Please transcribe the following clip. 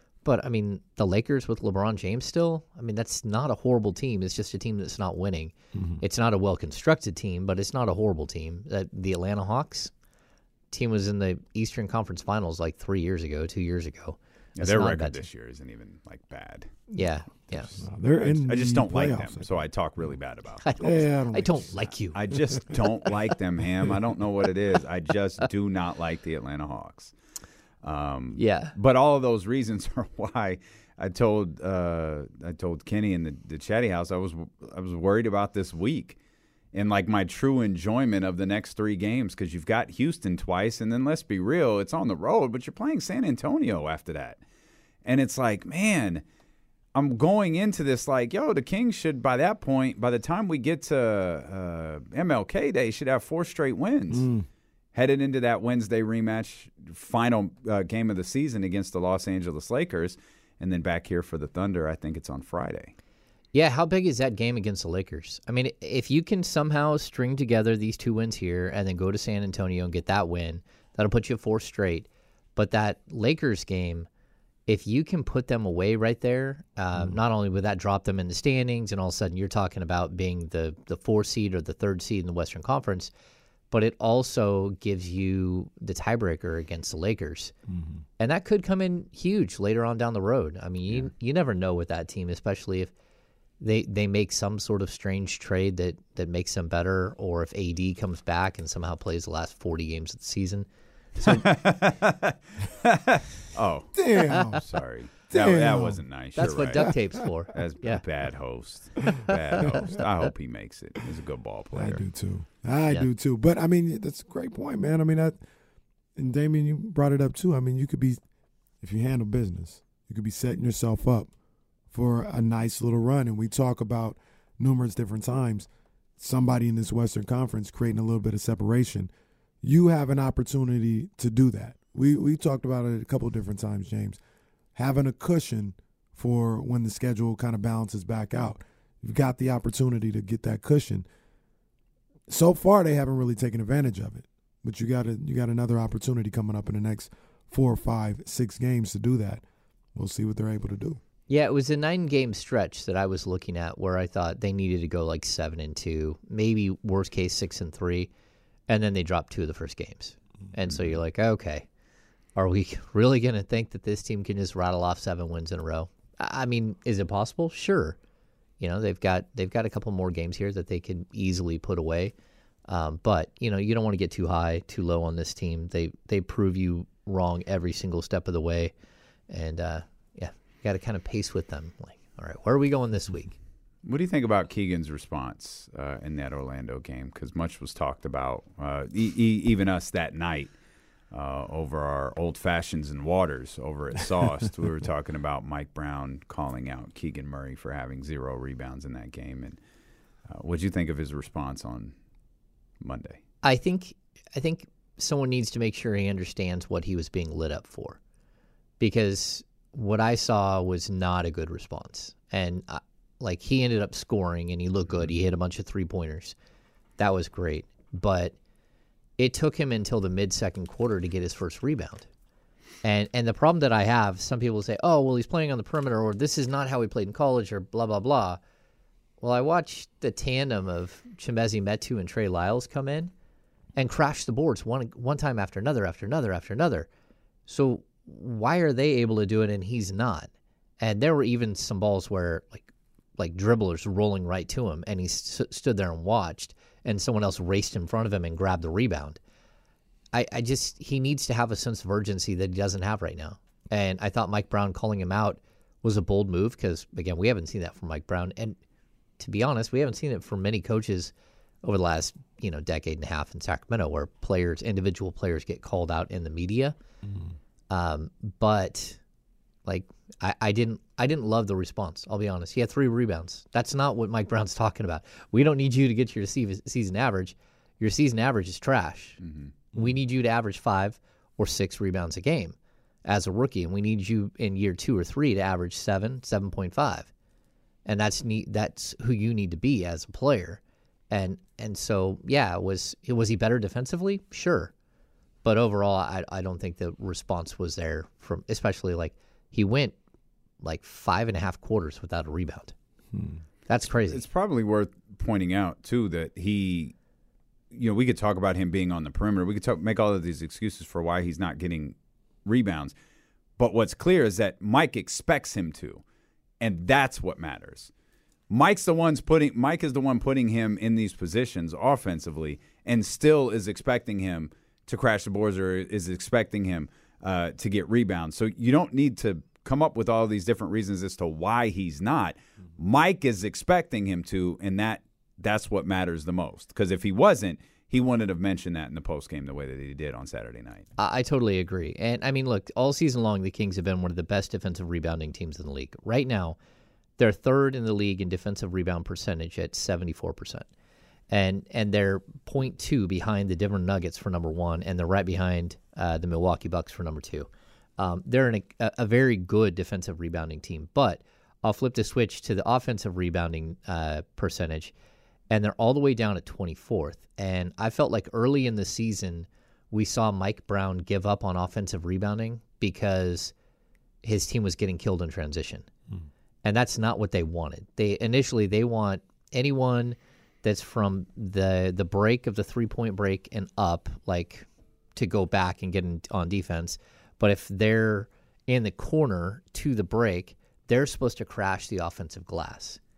But I mean, the Lakers with LeBron James still. I mean, that's not a horrible team. It's just a team that's not winning. It's not a well constructed team, but it's not a horrible team. That the Atlanta Hawks team was in the Eastern Conference Finals like three years ago, two years ago. Yeah, their record this year isn't even like bad. Yeah, yeah. Uh, they're in I just don't like them, so I talk really bad about. I them. don't, Yeah, I I don't don't, like like you. I just don't like them, Ham. I don't know what it is. I just do not like the Atlanta Hawks. Um, yeah. But all of those reasons are why I told uh, I told Kenny in the, the chatty house I was I was worried about this week and like my true enjoyment of the next three games because you've got Houston twice and then let's be real it's on the road but you're playing San Antonio after that. And it's like man I'm going into this like yo the Kings should by that point by the time we get to uh, MLK Day should have four straight wins headed into that Wednesday rematch, final uh, game of the season against the Los Angeles Lakers, and then back here for the Thunder. I think it's on Friday. Yeah, how big is that game against the Lakers? I mean, if you can somehow string together these two wins here and then go to San Antonio and get that win, that'll put you at four straight. But that Lakers game, if you can put them away right there, uh, not only would that drop them in the standings, and all of a sudden you're talking about being the the four seed or the third seed in the Western Conference, but it also gives you the tiebreaker against the Lakers, mm-hmm. and that could come in huge later on down the road. I mean, you you never know with that team, especially if they they make some sort of strange trade that that makes them better, or if AD comes back and somehow plays the last forty games of the season. Oh, Damn. sorry. That, that wasn't nice. That's You're what right. duct tape's for. That's yeah. a bad host. Bad host. I hope he makes it. He's a good ball player. I do too. I Yeah. do too. But I mean, that's a great point, man. I mean, that, and Damien, you brought it up too. I mean, you could be, if you handle business, you could be setting yourself up for a nice little run. And we talk about numerous different times somebody in this Western Conference creating a little bit of separation. You have an opportunity to do that. We we talked about it a couple of different times, James. Having a cushion for when the schedule kind of balances back out. You've got the opportunity to get that cushion so far they haven't really taken advantage of it. But you got a, you got another opportunity coming up in the next four, five, six games to do that. We'll see what they're able to do. Yeah, it was a nine game stretch that I was looking at where I thought they needed to go like seven and two, maybe worst case six and three, and then they dropped two of the first games. And so mm-hmm. you're like, okay, are we really going to think that this team can just rattle off seven wins in a row? I mean, is it possible? Sure. You know, they've got they've got a couple more games here that they can easily put away. Um, but you know, you don't want to get too high, too low on this team. They they prove you wrong every single step of the way, and uh, yeah, you got to kind of pace with them. Like, all right, where are we going this week? What do you think about Keegan's response uh, in that Orlando game? Because much was talked about, uh, e- e- even us that night uh, over our old fashions and waters over at Sauce. we were talking about Mike Brown calling out Keegan Murray for having zero rebounds in that game. And uh, what do you think of his response on Monday? I think I think someone needs to make sure he understands what he was being lit up for, because what I saw was not a good response. And uh, like he ended up scoring and he looked good. He hit a bunch of three pointers. That was great. But it took him until the mid second quarter to get his first rebound. And and the problem that I have, some people say, "Oh, well, he's playing on the perimeter," or "This is not how he played in college," or blah blah blah. Well, I watched the tandem of Chimezie Metu and Trey Lyles come in and crash the boards one one time after another, after another, after another. So why are they able to do it and he's not? And there were even some balls where like like dribblers rolling right to him, and he st- stood there and watched, and someone else raced in front of him and grabbed the rebound. I, I just he needs to have a sense of urgency that he doesn't have right now. And I thought Mike Brown calling him out was a bold move because again we haven't seen that from Mike Brown, and to be honest, we haven't seen it from many coaches over the last you know decade and a half in Sacramento, where players, individual players, get called out in the media. Mm-hmm. Um, but like I, I didn't I didn't love the response. I'll be honest. He had three rebounds. That's not what Mike Brown's talking about. We don't need you to get to your season average. Your season average is trash. Mm-hmm. We need you to average five or six rebounds a game as a rookie, and we need you in year two or three to average seven, seven point five, and that's neat. That's who you need to be as a player, and and so yeah, was was he better defensively? Sure, but overall, I I don't think the response was there from especially like he went like five and a half quarters without a rebound. Hmm. That's crazy. It's probably worth pointing out too that he you know, we could talk about him being on the perimeter. We could talk, make all of these excuses for why he's not getting rebounds. But what's clear is that Mike expects him to, and that's what matters. Mike's the one's putting Mike is the one putting him in these positions offensively, and still is expecting him to crash the boards or is expecting him uh, to get rebounds. So you don't need to come up with all these different reasons as to why he's not. Mike is expecting him to, and that that's what matters the most. Because if he wasn't, he wouldn't have mentioned that in the post game the way that he did on Saturday night. I, I, totally agree. And I mean, look, all season long, the Kings have been one of the best defensive rebounding teams in the league. Right now, they're third in the league in defensive rebound percentage at 74%. And and they're 0.2 behind the Denver Nuggets for number one, and they're right behind uh, the Milwaukee Bucks for number two. Um, they're in a, a, very good defensive rebounding team. But I'll flip the switch to the offensive rebounding uh, percentage and they're all the way down at 24th. And I felt like early in the season, we saw Mike Brown give up on offensive rebounding because his team was getting killed in transition. Mm. And that's not what they wanted. They initially they want anyone that's from the the break of the three point break and up, like to go back and get in, on defense. But if they're in the corner to the break, they're supposed to crash the offensive glass